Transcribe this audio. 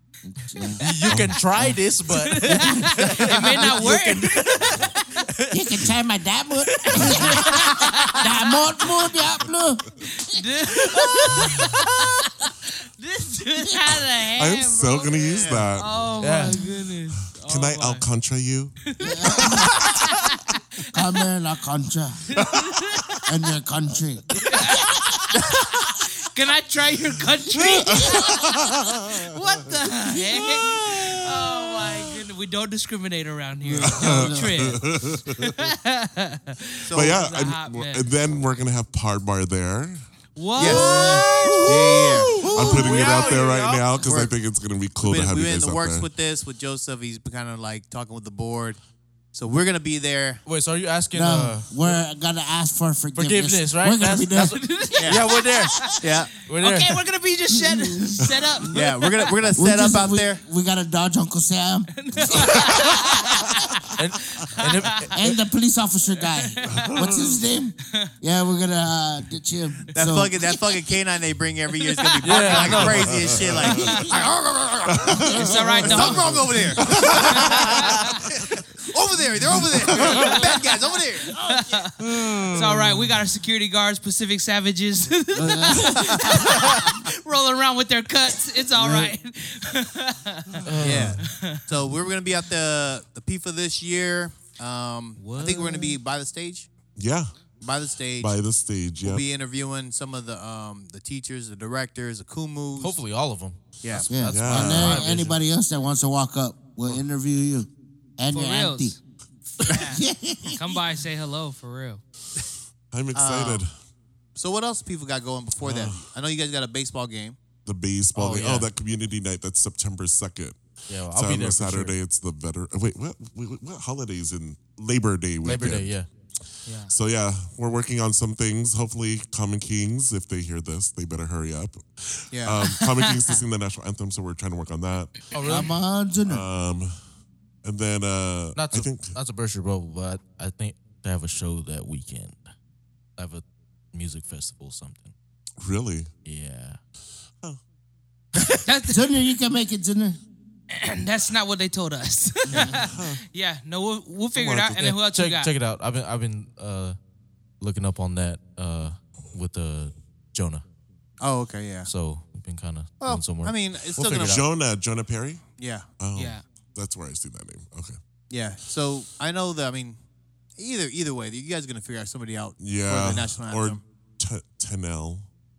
yeah. You can try this, but It may not work. you can try my diamond. diamond moon, diablo. this dude had a hand. I'm so gonna use that. Oh Yeah. my goodness. Can Oh I my. Alcantara you? Come here, la contra. And your country. Can I try your country? what the heck? Oh my goodness. We don't discriminate around here. Don't trip. but yeah, it's a hot and, mess. and then we're gonna have Pard Bar there. What? I'm putting we it out out there here, right yo. now because I We're- think it's gonna be cool to We've have been, you we've guys been in the out works there. with this with Joseph. He's kind of like talking with the board. So we're gonna be there. wait. So are you asking? No, Uh, we're gonna ask for forgiveness. forgiveness, right? We're gonna That's- be there. Yeah, we're there. Yeah, we're there. Okay, we're gonna be just set, set up. yeah, we're gonna we're gonna We're set just- up out we, there. We gotta dodge Uncle Sam And, and if, and the police officer guy. What's his name? Yeah, we're gonna uh, ditch him. That So- fucking that fucking canine they bring every year is gonna be barking Yeah, I like know. crazy and shit. Like It's all right. The something whole, wrong over there. over there, they're over there. Bad guys over there. it's all right. We got our security guards, Pacific Savages, rolling around with their cuts. It's all right. Yeah. So we're gonna be at the the PIFA this year. Um, I think we're gonna be by the stage. Yeah, By the stage. by the stage. Yeah, We'll be interviewing some of the um the teachers, the directors, the kumus. hopefully, all of them. Yeah. Yeah. That's Yeah. And my then vision. anybody else that wants to walk up, we'll interview you and For your auntie. reals. Yeah. Come by and say hello for real. I'm excited. So what else people got going before that? I know you guys got a baseball game. the baseball. Oh, Oh, yeah. oh that community night. That's September second. Yeah, well, so I'll be on there the for sure. Saturday, it's the veteran. Wait, what? Wait, what holidays in Labor Day weekend? Labor Day. Yeah. So yeah, we're working on some things. Hopefully, Common Kings, if they hear this, they better hurry up. Yeah. Um, Common Kings to sing the national anthem, so we're trying to work on that. Oh really? I'm a junior. Um, and then uh, not to, I think not to burst your bubble, but I, I think they have a show that weekend. I have a music festival, or something. really, Yeah. That's, junior, you can make it, Junior. that's not what they told us. yeah, no, we'll, we'll figure it on, out. And then who else check you got? check it out. I've been I've been uh, looking up on that uh, with uh, Jonah. Oh, okay, yeah. So I've been kind of Well, going somewhere. I mean, it's we'll still figure gonna it out. Jonah Jonah Perry. Yeah. Oh, Yeah. that's where I see that name. Okay, Yeah. So I know that I mean either either way, you guys are gonna figure out somebody out yeah, for the national anthem. or T- Tenel.